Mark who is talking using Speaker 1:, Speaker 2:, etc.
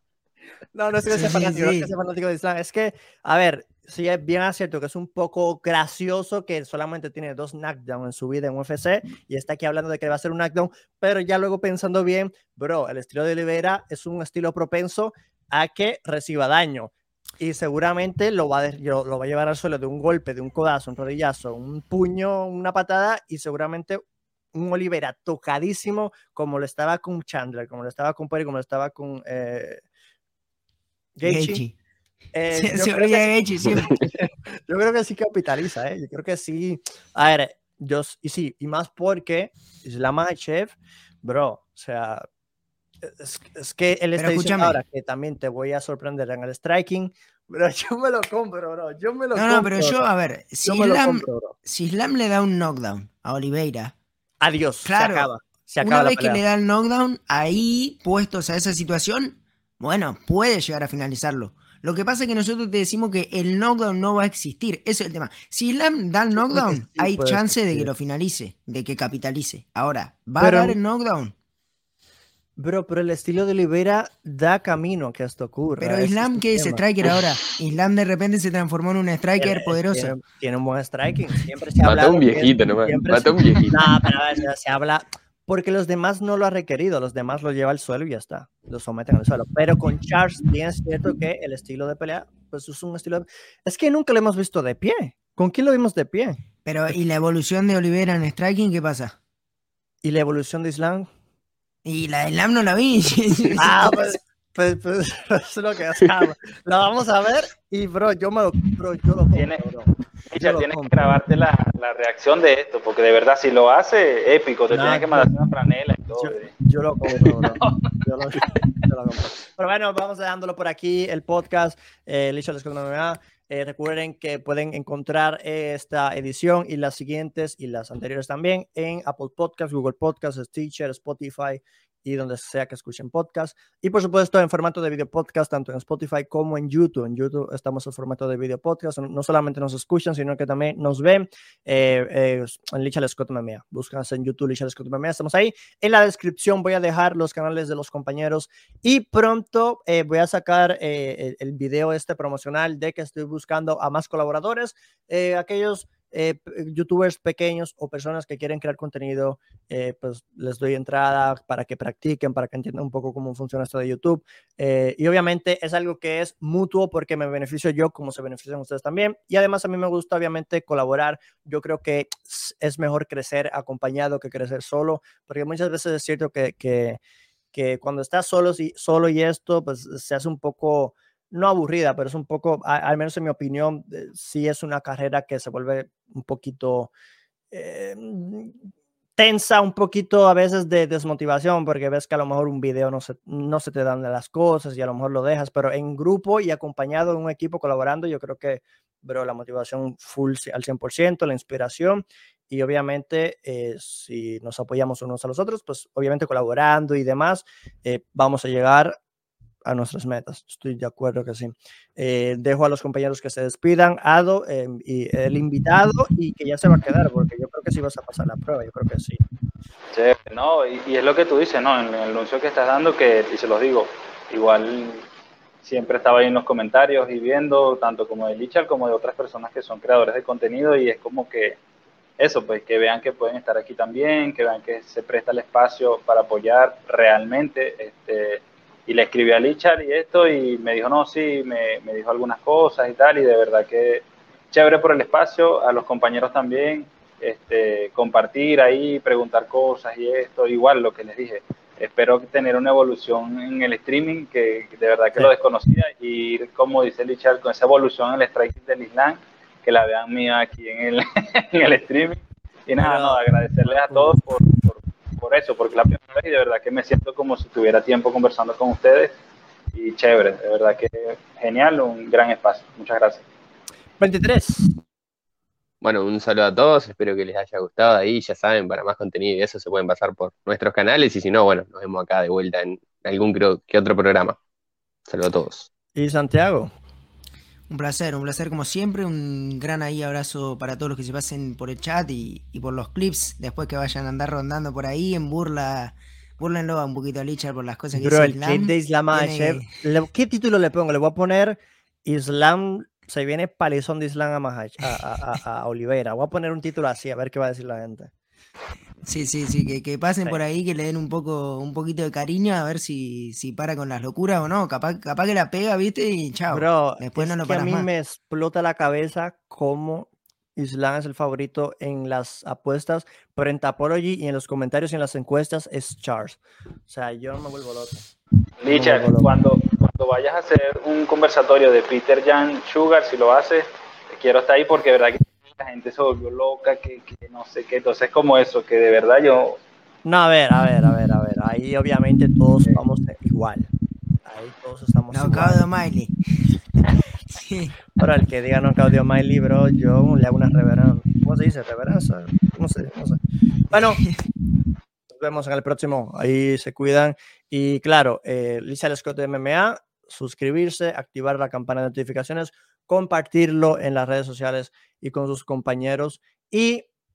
Speaker 1: No, no es que sea fanático, es que sea fanático de Islam. Es que, a ver, sí es bien cierto que es un poco gracioso que solamente tiene dos knockdowns en su vida en UFC y está aquí hablando de que va a ser un knockdown, pero ya luego pensando bien, bro, el estilo de Oliveira es un estilo propenso a que reciba daño y seguramente lo va, a, llevar al suelo de un golpe, de un codazo, un rodillazo, un puño, una patada y seguramente un Oliveira tocadísimo como lo estaba con Chandler, como lo estaba con Perry, como lo estaba con eh,
Speaker 2: eh, yo,
Speaker 1: creo que, sí capitaliza, ¿eh? Yo creo que sí. A ver, yo, y sí, y más porque Islam Chef, bro, o sea, es, que él está diciendo ahora que también te voy a sorprender en el striking, pero yo me lo compro, bro. Yo me lo
Speaker 2: no, No, pero yo, a ver, si Islam, si Islam le da un knockdown a Oliveira,
Speaker 1: adiós,
Speaker 2: claro, se acaba. Se acaba una vez que le da el knockdown, ahí puestos a esa situación, bueno, puede llegar a finalizarlo. Lo que pasa es que nosotros te decimos que el knockdown no va a existir. Ese es el tema. Si Islam da el knockdown, hay chance de que lo finalice, de que capitalice. Ahora, ¿va a dar el knockdown?
Speaker 1: Bro, pero el estilo de Oliveira da camino a que esto ocurra.
Speaker 2: Pero Islam, ¿qué es striker ahora? Islam de repente se transformó en un striker poderoso.
Speaker 1: Tiene, un buen striking. Siempre se
Speaker 3: habla. Mata un viejito nomás. Mata un viejito.
Speaker 1: No, pero a ver, se habla porque los demás no lo ha requerido, los demás lo lleva al suelo y ya está, lo someten al suelo. Pero con Charles, bien es cierto que el estilo de pelea, pues es un estilo. Es que nunca lo hemos visto de pie. ¿Con quién lo vimos de pie?
Speaker 2: Pero, ¿y la evolución de Olivera en striking qué pasa?
Speaker 1: ¿Y la evolución de Islam?
Speaker 2: Y la de Islam no la vi.
Speaker 1: ah, pues, pues, pues es lo que hacemos. La vamos a ver y, bro, yo me lo, bro, yo lo
Speaker 4: compro, bro ya tienes que grabarte la, la, reacción de esto, porque de verdad, si lo hace, épico, te tienes que mandar una franela y todo.
Speaker 1: Yo, lo compro, yo, lo, compro. Pero bueno, vamos dejándolo por aquí, el podcast, eh, Licho eh, recuerden que pueden encontrar esta edición y las siguientes y las anteriores también en Apple Podcasts, Google Podcasts, Stitcher, Spotify y donde sea que escuchen podcast. Y por supuesto en formato de video podcast, tanto en Spotify como en YouTube. En YouTube estamos en formato de video podcast. No solamente nos escuchan, sino que también nos ven eh, eh, en Lichal Scott Memea. Búscanos en YouTube Lichal Scott Memea. Estamos ahí. En la descripción voy a dejar los canales de los compañeros y pronto eh, voy a sacar el, el, video este promocional de que estoy buscando a más colaboradores. aquellos eh, youtubers pequeños o personas que quieren crear contenido, eh, pues les doy entrada para que practiquen, para que entiendan un poco cómo funciona esto de YouTube. Eh, y obviamente es algo que es mutuo porque me beneficio yo como se benefician ustedes también. Y además a mí me gusta obviamente colaborar. Yo creo que es mejor crecer acompañado que crecer solo, porque muchas veces es cierto que, que, cuando estás solo, y, solo y esto, pues se hace un poco no aburrida, pero es un poco, al menos en mi opinión, eh, sí es una carrera que se vuelve un poquito eh, tensa, un poquito a veces de desmotivación, porque ves que a lo mejor un video no se, no se te dan las cosas y a lo mejor lo dejas, pero en grupo y acompañado de un equipo colaborando, yo creo que, bro, la motivación full al 100%, la inspiración y obviamente eh, si nos apoyamos unos a los otros, pues obviamente colaborando y demás, vamos a llegar a nuestras metas. Estoy de acuerdo que sí. Eh, dejo a los compañeros que se despidan, Ado em, y el invitado, y que ya se va a quedar, porque yo creo que sí vas a pasar la prueba, yo creo que sí.
Speaker 4: Sí, no, y, es lo que tú dices, ¿no? En, el anuncio que estás dando, que, y se los digo, igual siempre estaba ahí en los comentarios y viendo, tanto como de Lichar como de otras personas que son creadores de contenido, y es como que eso, pues que vean que pueden estar aquí también, que vean que se presta el espacio para apoyar realmente este, y le escribí a Lichar y esto y me dijo, no, sí, me, me, dijo algunas cosas y tal, y de verdad que chévere por el espacio, a los compañeros también, este, compartir ahí, preguntar cosas y esto, igual lo que les dije, espero tener una evolución en el streaming, que de verdad que lo desconocía, y ir, como dice Lichar, con esa evolución en el strike del Islam, que la vean mía aquí en el, en el streaming. Y nada, no, agradecerles a todos por, por eso, porque la primera vez y de verdad que me siento como si tuviera tiempo conversando con ustedes y chévere, de verdad que genial, un gran espacio. Muchas gracias.
Speaker 1: 23.
Speaker 3: bueno, un saludo a todos, espero que les haya gustado ahí, ya saben, para más contenido y eso se pueden pasar por nuestros canales y si no, bueno, nos vemos acá de vuelta en algún que otro programa. Saludos a todos.
Speaker 1: ¿Y Santiago?
Speaker 2: Un placer, un placer como siempre, un gran ahí abrazo para todos los que se pasen por el chat y, por los clips, después que vayan a andar rondando por ahí en burla, burlenlo un poquito a Lichar por las cosas que
Speaker 1: dice el clip de Islam ¿qué título le pongo? Le voy a poner Islam se viene palizón de Islam a, a, a, Oliveira. Voy a poner un título así, a ver qué va a decir la gente.
Speaker 2: Sí, sí, sí, que, que pasen por ahí, que le den un poco, un poquito de cariño, a ver si, si para con las locuras o no. Capaz, capaz que la pega, viste, y chao.
Speaker 1: Bro, Después no lo que a mí me explota la cabeza cómo Islam es el favorito en las apuestas, pero en Tapology y en los comentarios y en las encuestas es Charles. O sea, yo no me vuelvo loco.
Speaker 4: Richard, cuando, cuando vayas a hacer un conversatorio de Peter Jan Sugar, si lo haces, quiero estar ahí porque de verdad que la gente se volvió loca, que, no sé qué. Entonces, como eso, que de verdad yo.
Speaker 1: No, a ver, a ver, a ver, a ver. Ahí obviamente todos vamos igual. Ahí todos estamos
Speaker 2: no, igual. Miley.
Speaker 1: sí. Para el que diga no Claudio Miley, bro, yo le hago una reverencia. ¿Cómo se dice? Reverencia. No sé, no sé. Bueno, nos vemos en el próximo. Ahí se cuidan. Y claro, eh, Lisa Scott de MMA, suscribirse, activar la campana de notificaciones, compartirlo en las redes sociales y con sus compañeros. Y